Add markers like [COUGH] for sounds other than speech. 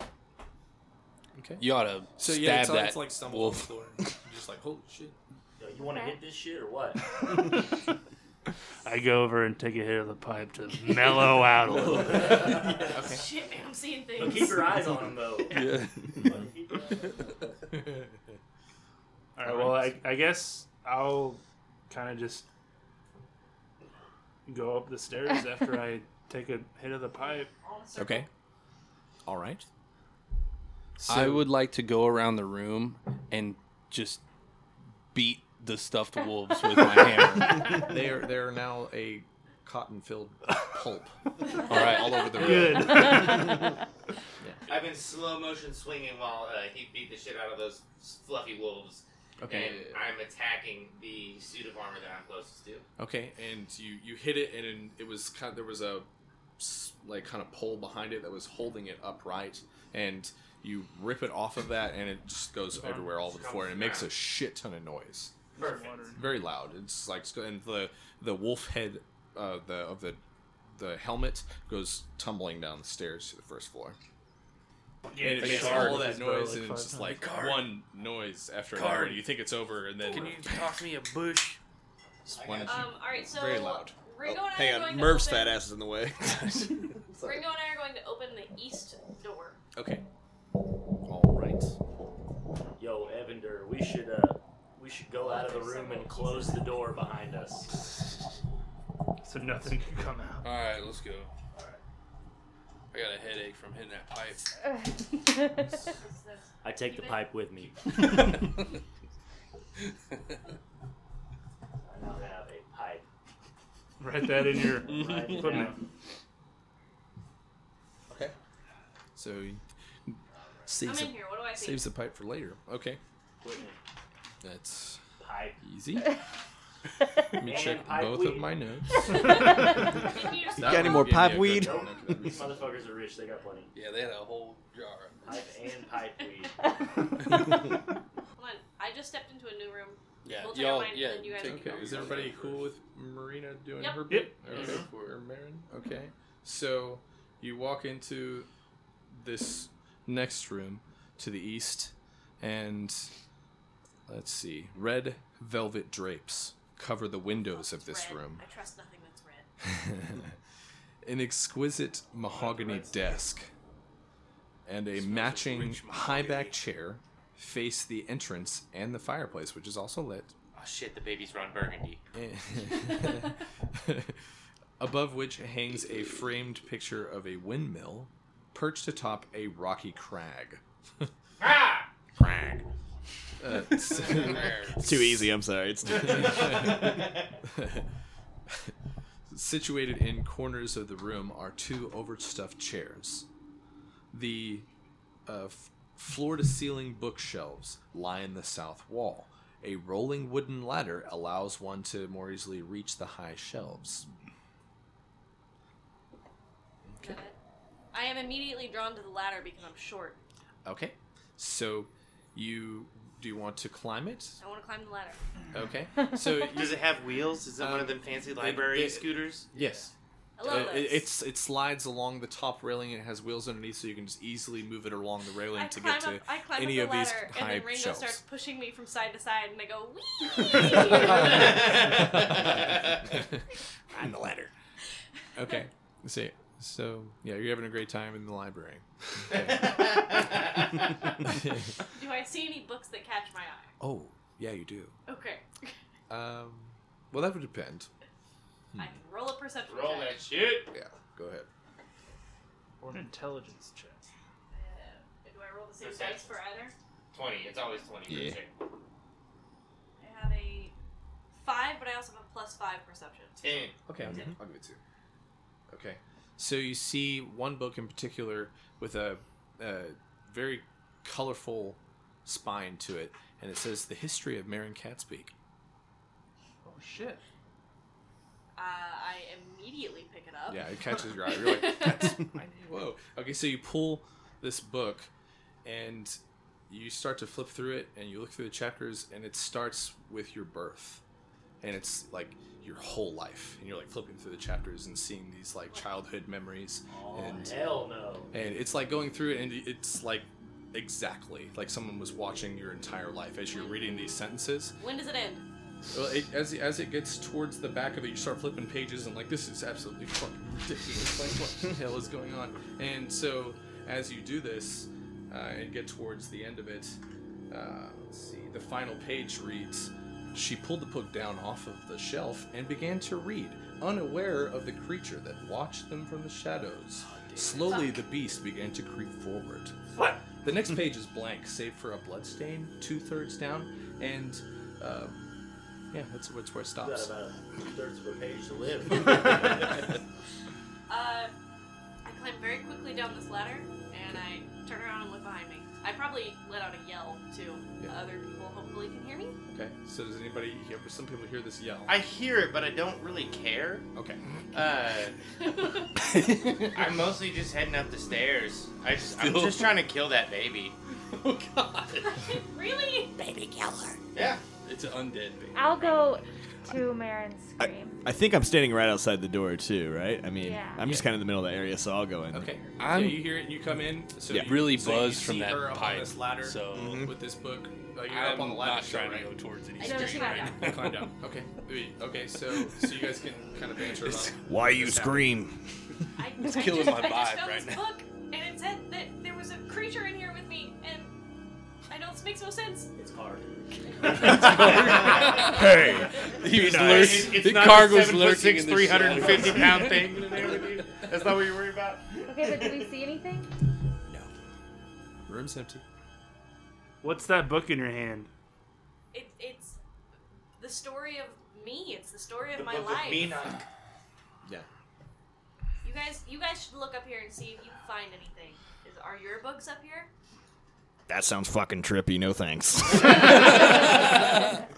okay. You ought to So stab yeah, it's, that it's like stumbled on the wolf. floor. and you're just like holy shit. [LAUGHS] Yo, you want to hit this shit or [LAUGHS] what? I go over and take a hit of the pipe to mellow out a little bit. Shit, man, I'm seeing But things. keep your eyes on him [LAUGHS] though. Yeah. [LAUGHS] But keep your eyes on him. All right. Well, I, I guess I'll kind of just go up the stairs after I take a hit of the pipe. Okay. All right. I would like to go around the room and just beat the stuffed wolves with [LAUGHS] my [LAUGHS] hammer. They are they are now a cotton filled pulp. All right, all [LAUGHS] over the room. [LAUGHS] I've been slow motion swinging while uh, he beat the shit out of those fluffy wolves. Okay. And I'm attacking the suit of armor that I'm closest to. Okay, and you you hit it, and in- it was kind. there was a s- like kind of pole behind it that was holding it upright, and you rip it off of that, and it just goes everywhere all over the floor, and it makes a shit ton of noise. Perfect. Very loud. It's like and the the wolf head uh, the of the the helmet goes tumbling down the stairs to the first floor. Yeah, and it it's makes hard. all that It's probably noise, like and five it's just times. like Guard. one noise after another. Guard. You think it's over, and then Can you toss me a bush? one Um, all right, so Very loud. Ringo Oh, and I hang are on, going Murph's to open, fat ass is in the [LAUGHS] way. Ringo and I are going to open the east door. [LAUGHS] [LAUGHS] Okay. All right. Yo, Evander, we should uh, we should go out of the room and close the door behind us. So nothing can come out. All right, let's go. All right. I got a headache from hitting that pipe. I take the pipe with me. I now have a pipe. Write that [LAUGHS] in your Write it equipment. down. Okay. So he I'm saves, in the- here, what do I see? saves the pipe for later. Okay. Equipment. That's Pipe. [LAUGHS] easy. Let me And check pipe both of weed. my notes. Got That any would more give me a pipe good weed? note. Nope. These motherfuckers are rich. They got plenty. yeah, they had a whole jar. Pipe and pipe [LAUGHS] weed. [LAUGHS] Hold on, I just stepped into a new room. Yeah, we'll check out y'all. mine, Yeah, and then you guys take- can go. Okay, is everybody cool [LAUGHS] with Marina doing Yep. her Yep. bit? Yep. Okay, Mhm. for Marin. Okay, so you walk into this next room to the east, and let's see, red velvet drapes cover the windows of this Red. room. I trust nothing that's red. [LAUGHS] An exquisite mahogany desk and a matching high back chair face the entrance and the fireplace, which is also lit. [LAUGHS] Oh shit, the baby's Ron Burgundy. [LAUGHS] above which hangs a framed picture of a windmill perched atop a rocky crag. [LAUGHS] crag. Uh, s- [LAUGHS] It's [LAUGHS] too easy. I'm sorry. It's too [LAUGHS] [LAUGHS] Situated in corners of the room are two overstuffed chairs. The uh, floor to ceiling bookshelves lie in the south wall. A rolling wooden ladder allows one to more easily reach the high shelves. Got it. I am immediately drawn to the ladder because I'm short. Okay. So you do you want to climb it? I want to climb the ladder. Okay. So [LAUGHS] you- Does it have wheels? Is it one Um, of them fancy it- library it- scooters? yes. I love Uh, those. it, it's it slides along the top railing and it has wheels underneath, so you can just easily move it along the railing I to climb get to up, I climb any up of the these ladder, and high then Ringo shelves. starts pushing me from side to side, and I go [LAUGHS] wee. Climb the ladder. Okay. Let's see. So yeah, you're having a great time in the library. Okay. [LAUGHS] Do I see any books that catch my eye? [LAUGHS] oh yeah, you do. Okay, Um, well, that would depend. Hmm. I can roll a perception Roll check. that shit. Yeah. Go ahead. Or an intelligence check. Uh, do I roll the same Perception. dice for either? Twenty. It's always twenty. for Yeah. sure. I have a five, but I also have a plus five perception. Ten. Okay, I'll give it two. Okay, Mm-hmm. so you see one book in particular with a, a very colorful spine to it, and it says "The History of Marin Catsbeak." Oh shit. Uh, I immediately pick it up. Yeah, it catches your eye. You're [LAUGHS] [LAUGHS] like, "That's my name." whoa. Okay, so you pull this book, and you start to flip through it, and you look through the chapters, and it starts with your birth, and it's like your whole life, and you're like flipping through the chapters and seeing these like childhood memories, and Hell no. and it's like going through it and it's like exactly like someone was watching your entire life as you're reading these sentences When does it end? well it, as, as it gets towards the back of it you start flipping pages and like this is absolutely fucking ridiculous like what the hell is going on and so as you do this uh, and get towards the end of it uh, let's see the final page reads she pulled the book down off of the shelf and began to read, unaware of the creature that watched them from the shadows. Slowly, the beast began to creep forward. What? The next page is blank, save for a bloodstain, two thirds down, and um, yeah, that's, that's where it You got stops. about two thirds of a page to live. [LAUGHS] Uh, I climb very quickly down this ladder, and I turn around and look behind me. I probably let out a yell too. Yeah. Other people hopefully can hear me. Okay, so does anybody hear? Some people hear this yell. [LAUGHS] I hear it, but I don't really care. Okay. Uh, I'm mostly just heading up the stairs. I just, I'm Still. just trying to kill that baby. Oh god. really? Baby killer. Yeah. It's an undead baby. I'll go to Marin's I, scream. I think I'm standing right outside the door too, right? I mean, Yeah. I'm just kind of in the middle of the area, so I'll go in. Okay. I'm- yeah, you hear it. You come in. So Yeah. you, Really so you buzzed see from that her up on pipe, this ladder so- Mhm. with this book. Uh, you're I'm up on the ladder. not still, trying to right? [LAUGHS] go towards any I know, street try right that. now. Climb down. Okay. Wait, Okay. So so you guys can kind of banter about. Why you what's scream? [LAUGHS] I, It's I killing just, my I just vibe found right this now. book, and it said that there was a creature in here with me, and I know this makes no sense. It's hard. Hey, He was Nice. lurking- It- it's the not car the goes seven foot lurking six, in the 350 shadows. pound thing in there with you? That's not what you're worried about? Okay, but do we see anything? Room's empty. What's that book in your hand? It, it's the story of me. It's the story of The my book of life. Enoch. Yeah. You guys, you guys should look up here and see if you can find anything. Is, are your books up [LAUGHS] here? that sounds fucking trippy. No thanks.